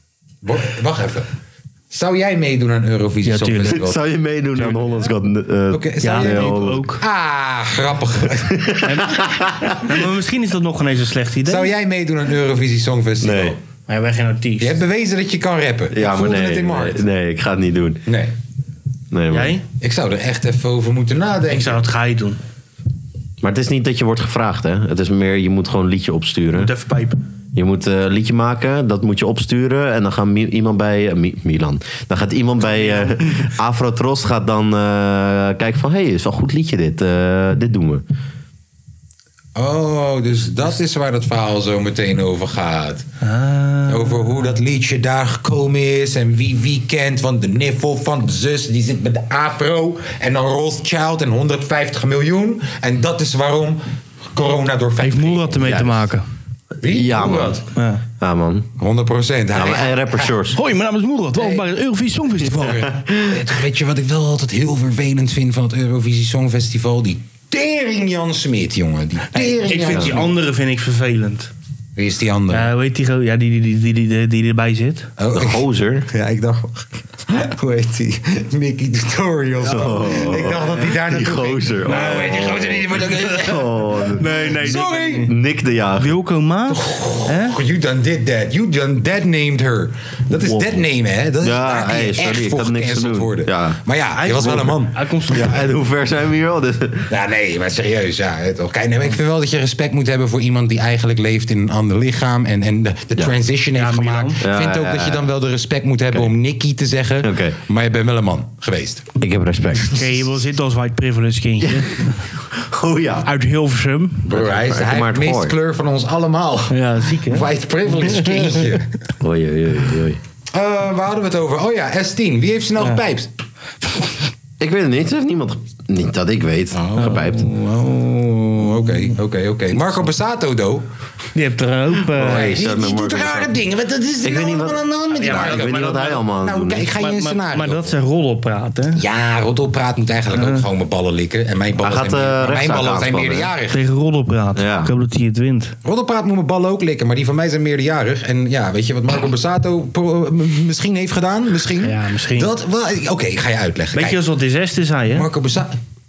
Bo- Wacht even. Zou jij meedoen aan Eurovisie Ja, tuurlijk. Songfestival? Zou je meedoen aan Hollands Got eh, Oké, zou Ja, jij nee, meedoen? ook. Ah, grappig. Ja, maar misschien is dat nog geen eens een slecht idee. Zou jij meedoen aan Eurovisie Songfestival? Nee. Maar ja, wij geen artiest. Je hebt bewezen dat je kan rappen. Ja, ik maar voelde nee, het in nee, Mart. nee, ik ga het niet doen. Nee. Nee, maar. Jij? Ik zou er echt even over moeten nadenken. Ik zou het ga je doen. maar het is niet dat je wordt gevraagd, hè? Het is meer, je moet gewoon een liedje opsturen. Moet even pijpen. Je moet eh, een liedje maken, dat moet je opsturen. En dan gaat Mi- iemand bij... eh, Mi- Milan. Dan gaat iemand bij eh Afrotros gaat dan eh, kijken van... Hé, hey, is wel een goed liedje dit. Eh, dit doen we. Oh, dus dat is waar dat verhaal zo meteen over gaat. Over hoe dat liedje daar gekomen is en wie wie kent. Want de niffel van de zus die zit met de afro en dan Rothschild en 150 miljoen. En dat is waarom corona door vijf Heeft Moerat ermee te maken? Wie? Ja, Hoe man. dat? Ja. 100 procent. Ja, eh, man. En rapper Shores. Hoi, mijn naam is Moerat. Welkom bij het Eurovisie Songfestival. Weet je wat ik wel altijd heel vervelend vind van het Eurovisie Songfestival? Die tering Jan Smit, jongen. Die tering Ik vind die andere vind ik vervelend. Wie is die andere? Ja, weet die, gro- ja die, die, die, die, die, die erbij zit. Oh, De ik- gozer. Ja, ik dacht. hoe heet die? Mickey Dory of zo. Ik dacht dat hij daar Oh, Die naartoe ging. gozer. Nou, weet die gozer niet, die wordt ook... Oh, Nee, nee. Sorry! Nick de Jager. Wilco Maas? Hè? You done did that. You done that named her. Dat is Wow. dead name, hè? Dat is Ja, daar kun je hey, sorry, echt ik voor had niks te gecanceld doen. worden. Ja. Maar ja, hij was wel een man. Hij komt van Ja, en hoe ver zijn we hier al? Dus- Ja, nee, maar serieus. Ja, hè, toch. Kijk, nee, maar ik vind wel dat je respect moet hebben voor iemand die eigenlijk leeft in een ander lichaam. En, en de, de Ja. transition heeft Milan. gemaakt. Ik Ja, vind ook ja, dat je ja. dan wel de respect moet hebben om Nicky te zeggen. Oké. Maar je bent wel een man geweest. Ik heb respect. Oké, je wil zitten als white privilege kindje. Oh ja. Uit Hilversum. Bro, hij is maar hij het heeft de meeste gooi. kleur van ons allemaal. Ja, ziek hè? White privilege kindje. Oei, oei, oei, oei. Eh, waar hadden we het over? Oh ja, S10. Wie heeft ze nou gepijpt? Ik weet het niet. Er heeft niemand, ge- niet dat ik weet, Oh, gepijpt. Oh, oké, oké, oké. Marco Bassato, do. Die hebt er een hoop... eh, Nee, Die, staat die met doet Marco rare Borsato. dingen. want Dat is Ik weet niet wat, aan de hand met die ja, maar Marco. ik weet niet wat hij allemaal aan het Nou, doen kijk, is. ik ga je een maar, scenario maar, maar dat zijn rollen praten. hè? Ja, rotoppraat moet eigenlijk ook gewoon met ballen likken. En mijn ballen, Hij gaat, zijn, eh, maar mijn rechtszaak ballen zijn aanspannen, hè? meerderjarig. Tegen rollen praten. Ja. Ik hoop dat hij het wint. Roddelpraat moet mijn ballen ook likken, maar die van mij zijn meerderjarig. En ja, weet je wat Marco Bassato pro- m- misschien heeft gedaan? Misschien. Ja, misschien. Dat, wel- Oké, ik ga je uitleggen. Weet je Kijk, als wat disaster zei hè? Marco Bassato...